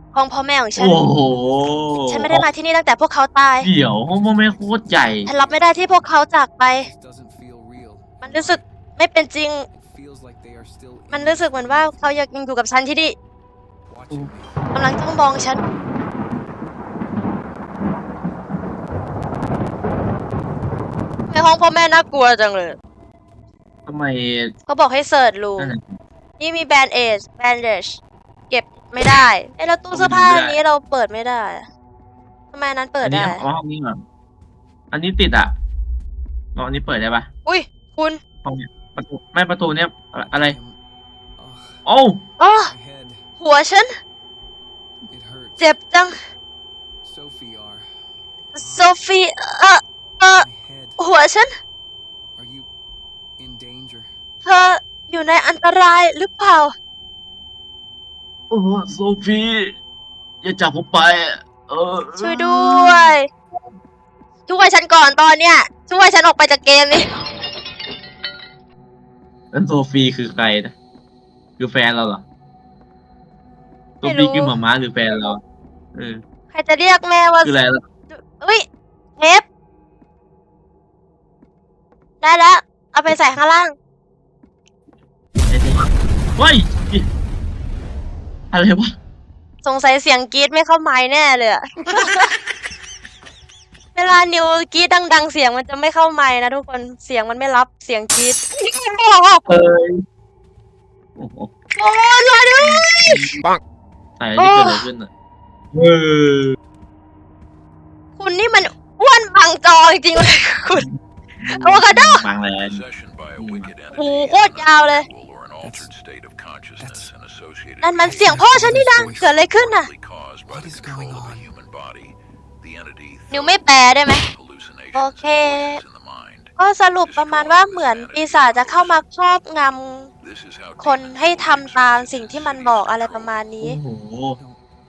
ห้องพ่อแม่ของฉัน โอ้โหฉันไม่ได้มาที่นี่ตั้งแต่พวกเขาตาย เดี๋ยวห้องพ่อแม่โคตรใหญ่ ฉันรับไม่ได้ที่พวกเขาจากไป This doesn't feel real. มันรู้สึก ไม่เป็นจริง It feels like they are still มัน in รู้สึกเหมือนว่าเขายังอยู่กับฉันที่นี่ watching me. กำลังจ้องมองฉัน ในห้องพ่อแม่น่ากลัวจังเลย ทำไมเขาบอกให้เสิร์ชรูมนั่นน่ะนี่มีแบนเอชแบนเดชเก็บไม่ได้เอ้ยแล้วตู้เสื้อผ้าไม่อันได้นี้เราเปิดไม่ได้อะทำไมอันนั้นเปิดอันนี้ได้ เอาห้องนี้ก่อนอันนี้ติดอะลองอันนี้เปิดได้ปะอุ้ยคุณ ห้องเนี้ย ประตูไม่ประตูเนี้ยอะอะไร Am- Ugh, โอ้อ๋อ my head. หัวฉัน It hurts. เจ็บจัง Sophie are. โซฟีเออเออ My head. หัวฉัน Are you in danger? เธออยู่ในอันตรายหรือเปล่า โอ้โซฟีอย่าจับผมไป เออช่วยด้วย ช่วยฉันก่อนตอนเนี้ย ช่วยฉันออกไปจากเกมนี้ แล้วโซฟีคือใครนะคือแฟนเราเหรอโซไม่รู้ฟีคือหมาม้าหรือแฟนเราเออใครจะเรียกแม่ว่าคืออะไรล่ะอุ้ยเทปได้แล้ว เอาไปใส่ข้างล่างเฮ้ยอะไรวะสงสัยเสียงกรีดไม่เข้าไม้แน่เลยอะ เวลานิวกรีดดัง ๆ เสียงมันจะไม่เข้าไม้นะทุกคนเสียงมันไม่รับเสียงกรีดเอ้ยโอ้โหโอ้ยรอด้วยใส่อะไรที่เกิดอะไรขึ้นอะเออคุณนี่มันอ้วนบังจอจริงๆเลยคุณอะโวคาโดบางแลนด์ Possession by a wicked entity โอ้โหโคตรยาวเลย or an altered state of consciousness and associated นั่นมันเสียงพ่อฉันนี่นะเกิดอะไรขึ้นน่ะ probably caused by What the is control going of the on? human body. The entity นิวไม่แปลได้ไหม hallucinations โอเค and voices in the mind. ก็สรุปประมาณว่าเหมือนปีศาจจะเข้ามาครอบง This is how ำคน demons ให้ gain ทำตามสิ่งที่มันบอกอะไรประมาณนี้ โอ้โห No.